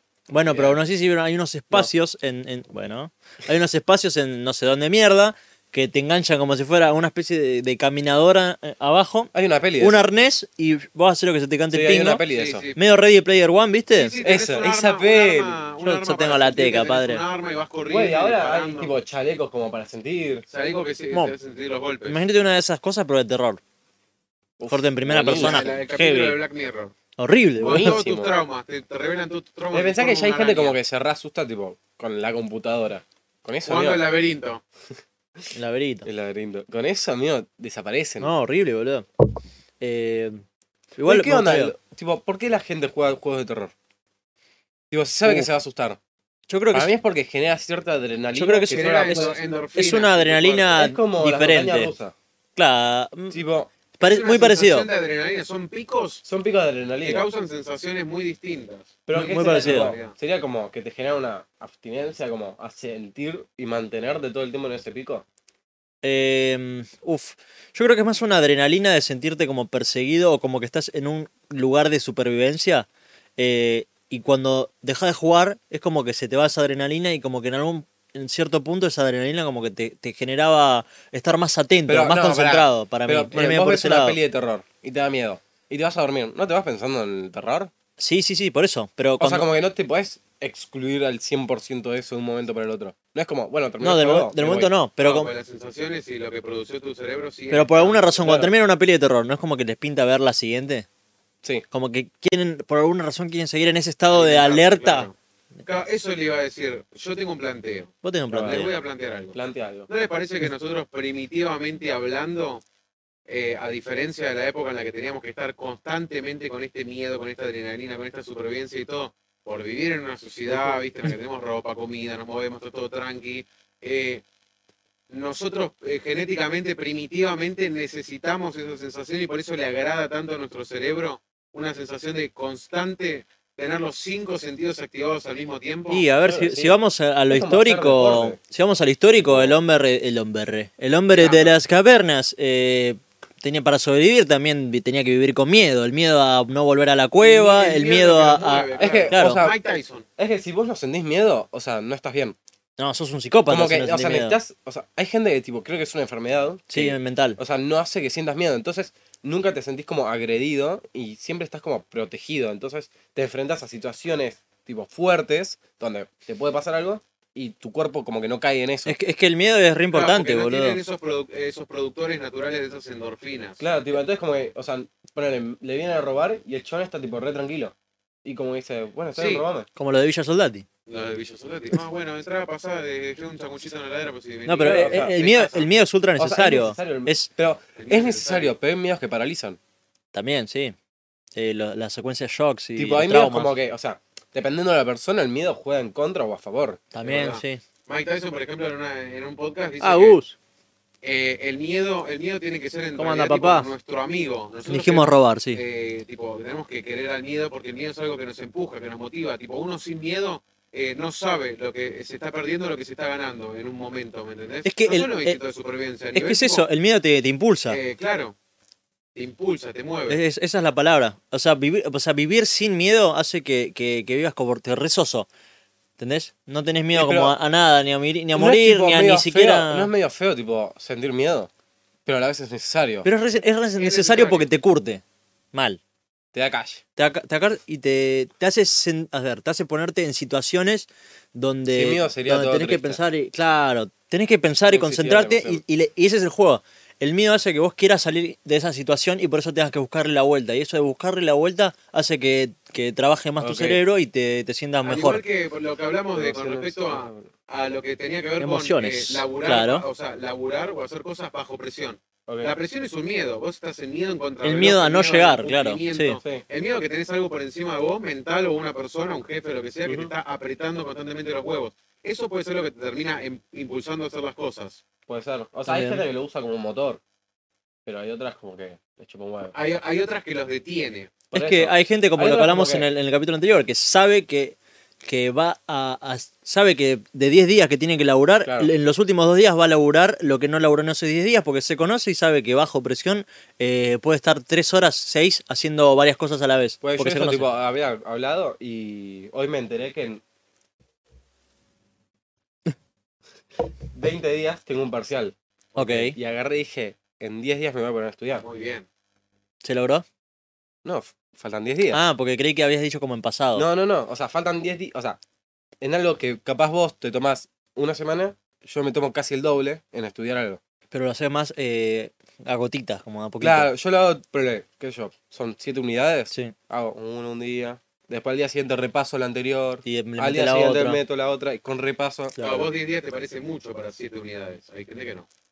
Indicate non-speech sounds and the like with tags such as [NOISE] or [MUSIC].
Bueno, pero no sé si vieron, hay unos espacios en, en- Bueno, hay unos espacios en no sé dónde mierda que te enganchan como si fuera una especie de, de caminadora eh, abajo, Hay una peli de un eso. arnés y vos hacer lo que se te cante Sí, el hay pingo. una peli de Sí, eso. sí. Medio Ready Player One, ¿viste? Sí, sí, tenés esa- un esa arma- un peli. arma- un Yo- yo arma tengo para la sentir que teca, tenés padre. Un arma y vas corriendo. Güey, y ahora hay disparando. tipo chalecos como para sentir. O sea, algo que se, Mom. te hace sentir los golpes. Imagínate una de esas cosas, pero de terror. Corte en primera buenísimo. persona. La- la- el capítulo de Heavy. Black Mirror. Horrible, Con boludo. todos buenísimo. tus traumas, te, te revelan todos tus traumas. Me Eh, pensás como que ya hay una gente como araña. que se reasusta tipo con la computadora. Con eso, Jugando amigo. al laberinto. El laberinto. El laberinto. Con eso, amigo, desaparecen. No, horrible, boludo. Eh, Igual, igual ¿Qué me onda? gustaría- Tipo, ¿por qué la gente juega juegos de terror? Tipo, se sabe que Uf. se va a asustar. Yo creo que Para es- mí es porque genera cierta adrenalina. Yo creo que es genera- una- es, es- endorfinas pues, es una adrenalina es como diferente. diferente. Claro, mm, Tipo, pare- Es una muy parecido. sensación de adrenalina. Son picos son picos de que adrenalina. causan sensaciones muy distintas. Pero muy- ¿qué muy sería, parecido. tipo? Sería como que te genera una abstinencia como a sentir y mantenerte todo el tiempo en ese pico. Eh, uf, yo creo que es más una adrenalina de sentirte como perseguido o como que estás en un lugar de supervivencia. eh, y cuando dejas de jugar, es como que se te va esa adrenalina y como que en algún en cierto punto esa adrenalina como que te, te generaba estar más atento, Pero, más no, pará. concentrado para Pero mí. ponele, Mira, vos por ves ese una lado. peli de terror y te da miedo. Y te vas a dormir. ¿No te vas pensando en el terror? Sí, sí, sí, por eso. Pero O sea, cuando- como que no te podés excluir al 100% de eso de un momento para el otro. No es como, bueno, terminé no, el del, juego, mo- del me momento voy. no, pero No, como- pues las sensaciones y lo que produció tu cerebro sigue pero por alguna razón cuando Claro. termina una peli de terror, no es como que les pinta ver la siguiente, Sí. como que quieren por alguna razón quieren seguir en ese estado de Claro, alerta. claro. Claro, Eso le iba a decir. Yo tengo un planteo. Vos tenés un Claro. planteo. Les voy a plantear algo. Plantea algo. ¿No les parece que nosotros primitivamente hablando, eh, a diferencia de la época en la que teníamos que estar constantemente con este miedo, con esta adrenalina, con esta supervivencia y todo, por vivir en una sociedad, viste, en la que tenemos ropa, comida, nos movemos, todo, todo tranqui, eh, nosotros eh, genéticamente, primitivamente necesitamos esa sensación y por eso le agrada tanto a nuestro cerebro una sensación de constante tener los cinco sentidos activados al mismo tiempo? Y a ver, Claro, si, sí. si vamos a, a lo Es como hacer histórico, deporte. si vamos al histórico, el hombre, re- el hombre, re- el hombre de Claro. las cavernas eh, tenía para sobrevivir también vi- tenía que vivir con miedo, el miedo a no volver a la cueva, el, miedo, que a, nos a- mueve, es que, claro. o sea, Mike Tyson. es que si vos no sentís miedo, o sea, no estás bien. no, sos un psicópata, Como si que, no o sea, sentís miedo. necesitas, o sea, hay gente que tipo, creo que es una enfermedad. sí, que, mental. O sea, no hace que sientas miedo. Entonces, nunca te sentís como agredido y siempre estás como protegido. Entonces, te enfrentas a situaciones tipo fuertes donde te puede pasar algo y tu cuerpo como que no cae en eso. Es que, es que el miedo es re Claro, importante, porque no boludo. Tienen esos, produ- esos productores naturales de esas endorfinas. Claro, tipo, entonces como que, o sea, ponele, le vienen a robar y el chabón está tipo re tranquilo. Y como dice, bueno, está bien, Sí. robame. Como lo de Villa Soldati. Lo de Villa Soldati. Ah, bueno, entraba pasada, le dejé un sanguchito en la ladera. Pues, si venía, No, pero Claro, eh, o eh, sea, el, te miedo, casa. el miedo es ultra O sea, necesario. es necesario el- es Pero El miedo es necesario, pero hay miedos que paralizan. también, sí. Eh, lo- las secuencias shocks y tipo, los hay miedos traumas. como que, o sea, dependiendo de la persona, el miedo juega en contra o a favor. También, Es sí. Mike Tyson, por ejemplo, en, una- en un podcast dice Ah, que Gus, eh, el, miedo, el miedo tiene que ser en ¿Cómo realidad, anda, tipo, papá? nuestro amigo. Nosotros dijimos tenemos- robar, sí. eh, tipo, tenemos que querer al miedo porque el miedo es algo que nos empuja, que nos motiva. Tipo, uno sin miedo eh, no sabe lo que se está perdiendo, lo que se está ganando en un momento, ¿me entendés? Es que no el- solo eh, instinto de supervivencia. a Es nivel, que es tipo, eso, el miedo te, te impulsa. eh, claro, te impulsa, te mueve. Es- esa es la palabra. O sea, vivir, o sea, vivir sin miedo hace que, que, que vivas como te rezoso. ¿Entendés? No tenés miedo Sí, pero- como a, a nada, ni a, morir- ni a No es, morir, tipo, ni a medio ni feo- siquiera. no es medio feo, tipo, sentir miedo, pero a la vez es necesario. Pero es, re- es re necesario necesario. porque te curte. Mal. Te da calle. Te, aca- te acar- y te, te hace sen- a ver, te hace ponerte en situaciones donde, Sin miedo sería donde todo tenés que triste. pensar y. Claro, tenés que pensar y No existiría concentrarte la y, emoción. y le- y ese es el juego. El miedo hace que vos quieras salir de esa situación y por eso tengas que buscarle la vuelta. Y eso de buscarle la vuelta hace que, que trabaje más Ok. tu cerebro y te, te sientas Al mejor. igual que por lo que hablamos de con Pero, respecto a, a lo que tenía que ver Emociones, con eh, laburar, claro. o sea, laburar o hacer cosas bajo presión. ok. La presión es un miedo, vos estás en miedo en contra El miedo a no llegar, claro, Sí. El miedo que tenés algo por encima de vos, mental o una persona, un jefe, lo que sea, que te Ujú. está apretando constantemente los huevos. Eso puede ser lo que te termina em- impulsando a hacer las cosas. Puede ser. O sea, hay Bien. gente que lo usa como motor. Pero hay otras como que le chupa un huevo. Hay, hay otras que los detiene. Por es que eso, hay gente, como Hay lo que otros hablamos como en, que- el, en el capítulo anterior, que sabe que, que va a, a- sabe que de 10 días que tiene que laburar, Claro. en los últimos dos días va a laburar lo que no laburó en esos 10 días, porque se conoce y sabe que bajo presión eh, puede estar 3 horas, 6 haciendo varias cosas a la vez. Pues yo porque se esto, conoce. tipo, había hablado y hoy me enteré que [LAUGHS] en 20 días tengo un parcial. ok, Y agarré y dije, en 10 días me voy a poner a estudiar. Muy bien. ¿se logró? No, f- faltan 10 días. Ah, porque creí que habías dicho como en pasado. No, no, no. O sea, faltan 10 días. O sea, en algo que capaz vos te tomás una semana, yo me tomo casi el doble en estudiar algo. Pero lo haces más eh, a gotitas, como a poquito. Claro, yo lo hago, ponele, qué sé yo, son 7 unidades. Sí. Hago uno un día, Después al día siguiente repaso la anterior. Y le al mete día la siguiente otra. meto la otra y con repaso. Claro. No, vos 10 días te parece mucho para 7 unidades. Hay gente que no.